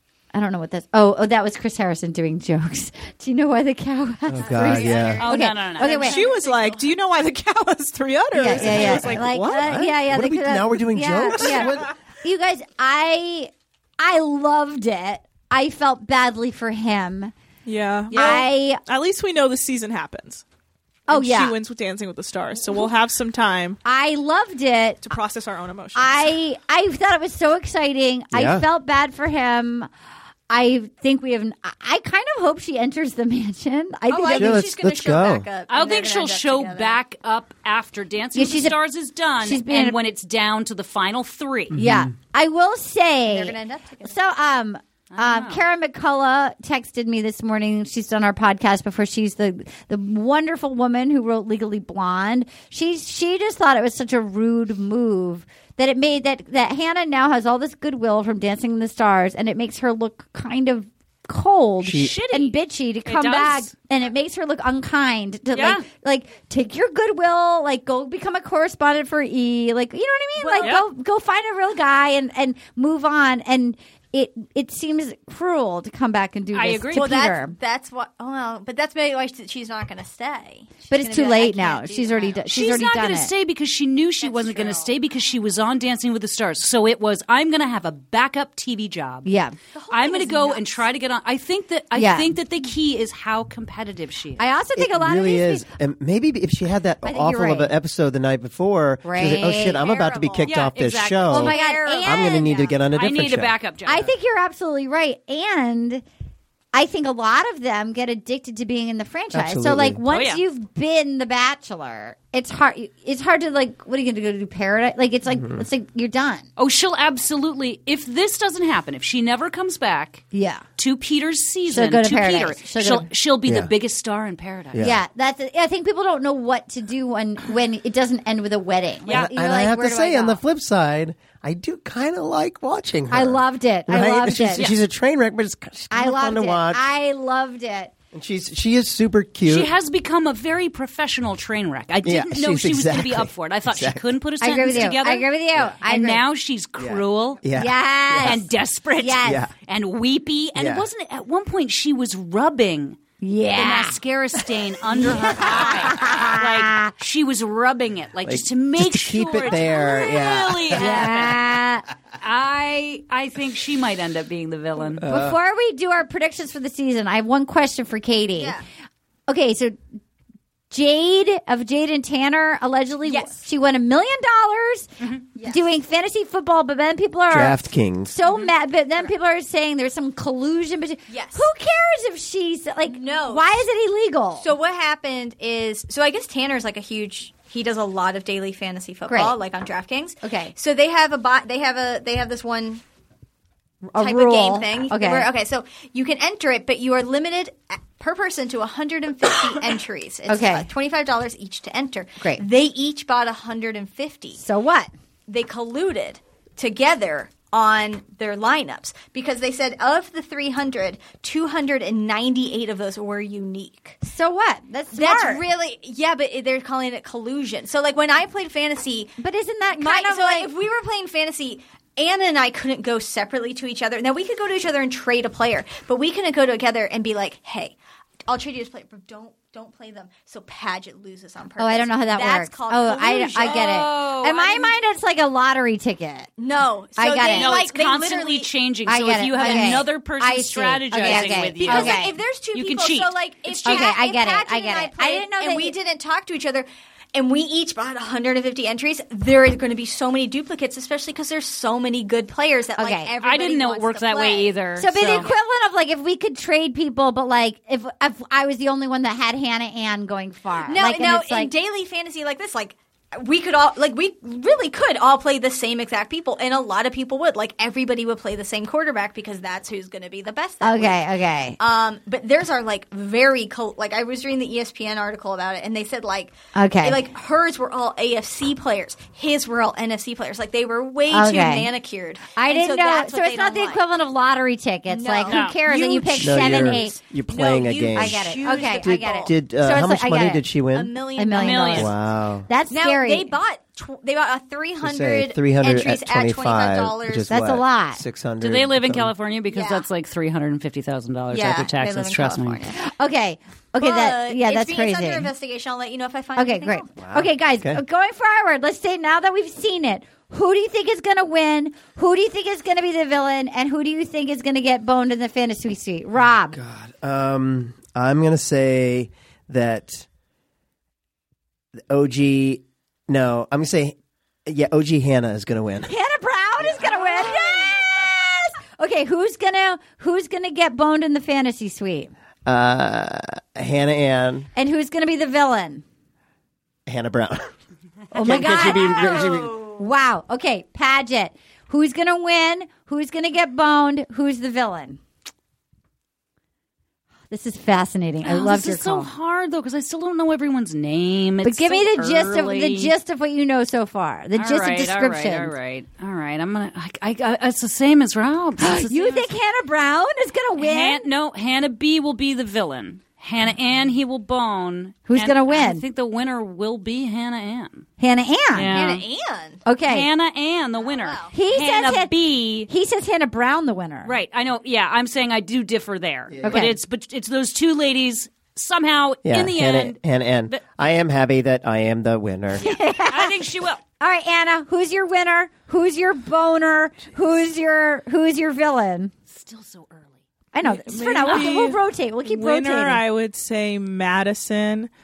I don't know what that's. Oh, oh, that was Chris Harrison doing jokes. Do you know why the cow has Oh, God, three? yeah. Oh Okay. no no no! Okay, wait. She was like, Do you know why the cow has three udders? yeah, And yeah, he yeah. was like, What? uh, yeah, yeah. What they are we- could've- now we're doing yeah, jokes? yeah. What- You guys, I, I loved it. I felt badly for him. yeah. I At least we know the season happens. oh And yeah, She wins with Dancing with the Stars. So we'll have some time I loved it. to process our own emotions. I I thought it was so exciting. I Yeah. felt bad for him. I think we have. I- I kind of hope she enters the mansion. I think oh, I that'd be- think let's- she's going to let's show go. back up. I don't and they're think she'll gonna end up show together. back up after Dancing Yeah, with the she's a- Stars is done, she's being and a- when it's down to the final 3 yeah. I will say They're gonna end up together. Ah. So um. Um, Karen McCullough texted me this morning. She's done our podcast before. She's the the wonderful woman who wrote Legally Blonde. She she just thought it was such a rude move that it made that that Hannah now has all this goodwill from Dancing in the Stars, and it makes her look kind of cold Shitty. and bitchy to come does. back and it makes her look unkind to Yeah. like like take your goodwill like go become a correspondent for e like you know what i mean like go go find a real guy and and move on and it it seems cruel to come back and do this I agree. to Well, Peter. that's that's what. Oh well, but that's maybe why she- she's not going to stay. She's but gonna it's be too like, I late can't now do she's that. already do, she's, already not done gonna it stay because she knew she wasn't going to true. stay because she was on Dancing with the Stars. So it was, I'm going to have a backup TV job. yeah I'm going to go and try to get on. I think that I Yeah. think that the key is how competitive she is. i also think a lot it really of these is. And maybe if she had that think you're awful of right. an episode the night before, she'd be like, oh Right. shit, I'm about to be kicked Yeah, off this exactly. show. Oh my god! Terrible. and- I'm going to need to get on a I different need show. a backup job. I think you're absolutely right. And I think a lot of them get addicted to being in the franchise. So Absolutely. like once Oh, yeah. you've been the bachelor, it's hard it's hard to like what are you going to go do paradise? Like it's like Mm-hmm. it's like you're done. Oh, she'll absolutely. If this doesn't happen, if she never comes back Yeah. to Peter's season, go to to Paradise. Peter, She'll she'll go she'll, to- be Yeah. the biggest star in Paradise. Yeah. that's. it. I think people don't know what to do when when it doesn't end with a wedding. Like, Yeah. you're and I like, have where to do say, on go? the flip side, I do kind of like watching her. I loved it. I Right? loved she's, it. She's a train wreck, but it's she's I kind of fun loved to it. watch. I loved it. and she's she is super cute. She has become a very professional train wreck. I Yeah, didn't know she's she was going to be exactly- up for it. I thought she exactly. couldn't put a I sentence agree with you. together. I agree with you. I and agree. now she's cruel yeah. yes, and desperate Yes. Yeah. and weepy. And Yeah. wasn't it at one point she was rubbing the yeah. mascara stain under her eye? Like she was rubbing it, like, just to make to sure keep it there, It's yeah. really Uh. happened. I I think she might end up being the villain. Before we do our predictions for the season, I have one question for Katie. Okay, so Jade of Jade and Tanner allegedly Yes. she won a million Mm-hmm. dollars doing fantasy football, but then people are DraftKings. so mad. But then people are saying there's some collusion between. Mm-hmm. Yes. Who cares if she's like? No. Why is it illegal? So what happened is, so I guess Tanner's like a huge. He does a lot of daily fantasy football, Great. like on DraftKings. Okay. So they have a bot. They have a. They have this one a type rule. of game thing. Okay. Where- okay. So you can enter it, but you are limited a- per person to 150 entries. It's Okay. uh, $25 each to enter. Great. They each bought 150. So what? They colluded together on their lineups because they said of the 300, 298 of those were unique. So what? That's smart. That's really yeah, but they're calling it collusion. So like when I played fantasy, But isn't that kind my, of so like? if we were playing fantasy, Anna and I couldn't go separately to each other. Now we could go to each other and trade a player, but we couldn't go together and be like, "Hey, I'll trade you this player, but don't don't play them." So Paget loses on purpose. Oh, I don't know how that That's works. Called oh, I, collusion. Oh, I get it. In my mind, it's like a lottery ticket. No, so I got they, it. No, like, it's they constantly literally- changing. I So get if it. you have Okay. another person I see. Okay, strategizing okay. with you, Because Okay. like, if there's two You can people, so cheat. like if It's cheating. Pat- Okay, I if get it, Patrick I and get it. I played didn't know and that we you- didn't talk to each other. And we each bought 150 entries. There is going to be so many duplicates, especially because there's so many good players that Okay. I like didn't everybody I didn't know it wants worked to that way play. either. So, but the equivalent of like if we could trade people, but like if, if I was the only one that had Hannah Ann going far. No, like, and no, it's like- in daily fantasy like this, like we could all like we really could all play the same exact people, and a lot of people would. Like everybody would play the same quarterback because that's who's going to be the best. That okay, week. okay. Um, but theirs are like very col- like I was reading the E ESPN article about it, and they said like Okay. like hers were all AFC players, his were all NFC players. Like they were way Okay. too manicured. I And didn't know. that's So what it's they not don't the like. equivalent of lottery tickets. No. Like No. who cares that You you pick No, 7 you're, 8 you're playing No, a you- game. I get it. Choose Okay, I the get it. Did uh, So it's how like- much I get money it. did she A win? million, A million Million. dollars. Wow. That's Now scary. they bought tw- they bought a three To say hundred 300 entries at 25 dollars. which is That's what, a lot. 600 do they live in something? California? Because Yeah. that's like three hundred and fifty thousand dollars yeah, after they live taxes. in Trust me. California. Okay, okay. That But yeah, it's that's being- crazy. It's under investigation. I'll let you know if I find. Okay, anything great. else. Okay, guys, Okay. uh, going forward, let's say now that we've seen it, who do you think is going to win? Who do you think is going to be the villain? And who do you think is going to get boned in the fantasy suite? Rob. Um, I'm gonna say that the OG. No, I'm gonna say yeah. OG Hannah is gonna win. Hannah Brown is going to win. Yes! Okay, who's going to who's going to get boned in the fantasy suite? Uh, Hannah Ann, And who's going to be the villain? Hannah Brown. Oh my Because god. she'd be- she'd be- Wow. Okay, Paget. Who's going to win? Who's going to get boned? Who's the villain? This is fascinating. I Oh, love this your is so call. hard though because I still don't know everyone's name. But It's give me so the gist of the early. gist of what you know so far. The All gist right, of description. All right, all right, all right. I'm gonna. I, I, I, it's the same as Rob. It's the You same think Hannah Brown is going to as- win? Han- no, Hannah B will be the villain. Hannah Ann, he will bone. Who's And gonna win? I think the winner will be Hannah Ann. Hannah Ann. Yeah. Um, Hannah Ann. Okay. Hannah Ann, the winner. He says Hannah Han- B. He says Hannah Brown the winner. Right. I know. Yeah, I'm saying I do differ there. But Okay. it's but it's those two ladies somehow Yeah, in the Hannah, end. Hannah Ann. But- I am happy that I am the winner. I think she will. All right, Anna, who's your winner? Who's your boner? Who's your who's your villain? Still so early. I know. For now, we'll, maybe we'll rotate. We'll keep Winner, rotating. I would say Madison.